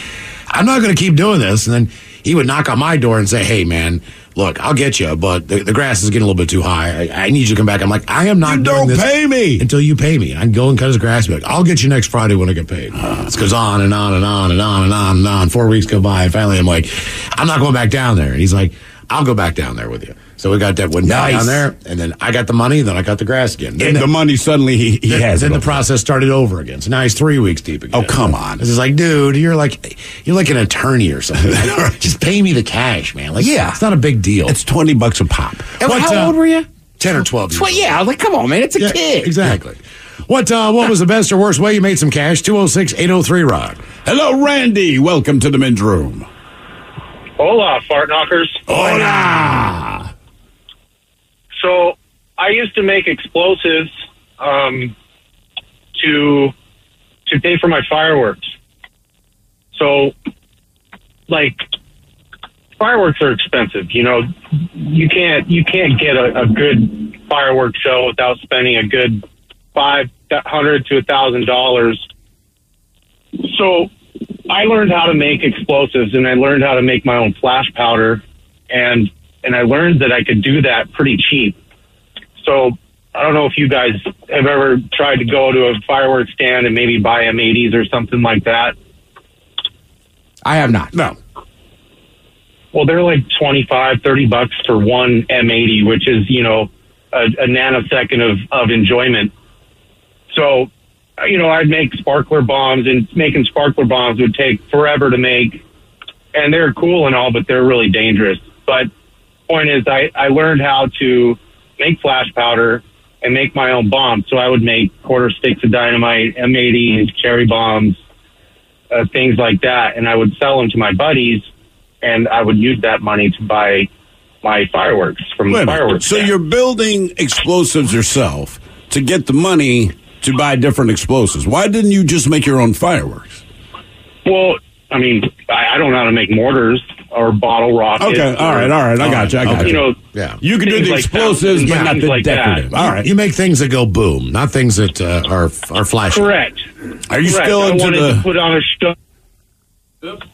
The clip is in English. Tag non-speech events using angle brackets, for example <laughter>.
"I'm not going to keep doing this." And then he would knock on my door and say, "Hey, man, look, I'll get you, but the, the grass is getting a little bit too high. I, I need you to come back." I'm like, "I am not You doing don't this pay me. until you pay me." I'd go and cut his grass. "I'll get you next Friday when I get paid." It goes on and on and on and on and on and on. Four weeks go by, and finally, I'm like, "I'm not going back down there." And he's like, "I'll go back down there with you." So we got that one Nice. down there, and then I got the money, then I got the grass again. And the money suddenly he, he then, has. Then it the over. process started over again. So now he's three weeks deep again. Oh, come on. This is like, dude, you're like you're like an attorney or something. <laughs> Like, just pay me the cash, man. Like, Yeah. it's not a big deal. It's twenty bucks a pop. And What, how uh, old were you? ten or twelve. years Tw- yeah, I was like, come on, man, it's a Yeah, kid. Exactly. What uh, what was the best or worst way you made some cash? 206 803 Rock. Hello, Randy. Welcome to the men's room. Hola, fart knockers. Hola. So I used to make explosives um, to to pay for my fireworks. So, like, fireworks are expensive. You know, you can't you can't get a, a good fireworks show without spending a good five hundred to a thousand dollars. So, I learned how to make explosives, and I learned how to make my own flash powder, and and I learned that I could do that pretty cheap. So I don't know if you guys have ever tried to go to a fireworks stand and maybe buy M80s or something like that. I have not. No. Well, they're like 25, 30 bucks for one M80, which is, you know, a, a nanosecond of, of enjoyment. So, you know, I'd make sparkler bombs and making sparkler bombs would take forever to make. And they're cool and all, but they're really dangerous. But point is, I, I learned how to make flash powder and make my own bombs. So I would make quarter sticks of dynamite, M80s, cherry bombs, uh, things like that. And I would sell them to my buddies and I would use that money to buy my fireworks from Wait the fireworks. So stand. you're building explosives yourself to get the money to buy different explosives. Why didn't you just make your own fireworks? well, I mean, I, I don't know how to make mortars or bottle rockets. Okay, all right, all right. I got you. I got you you. know, Yeah. You can do the like explosives, that, but not things the like that. decorative. All right. You make things that go boom, not things that uh, are are flashing. Correct. Are you Correct. still I into wanted the? to put on a show. Go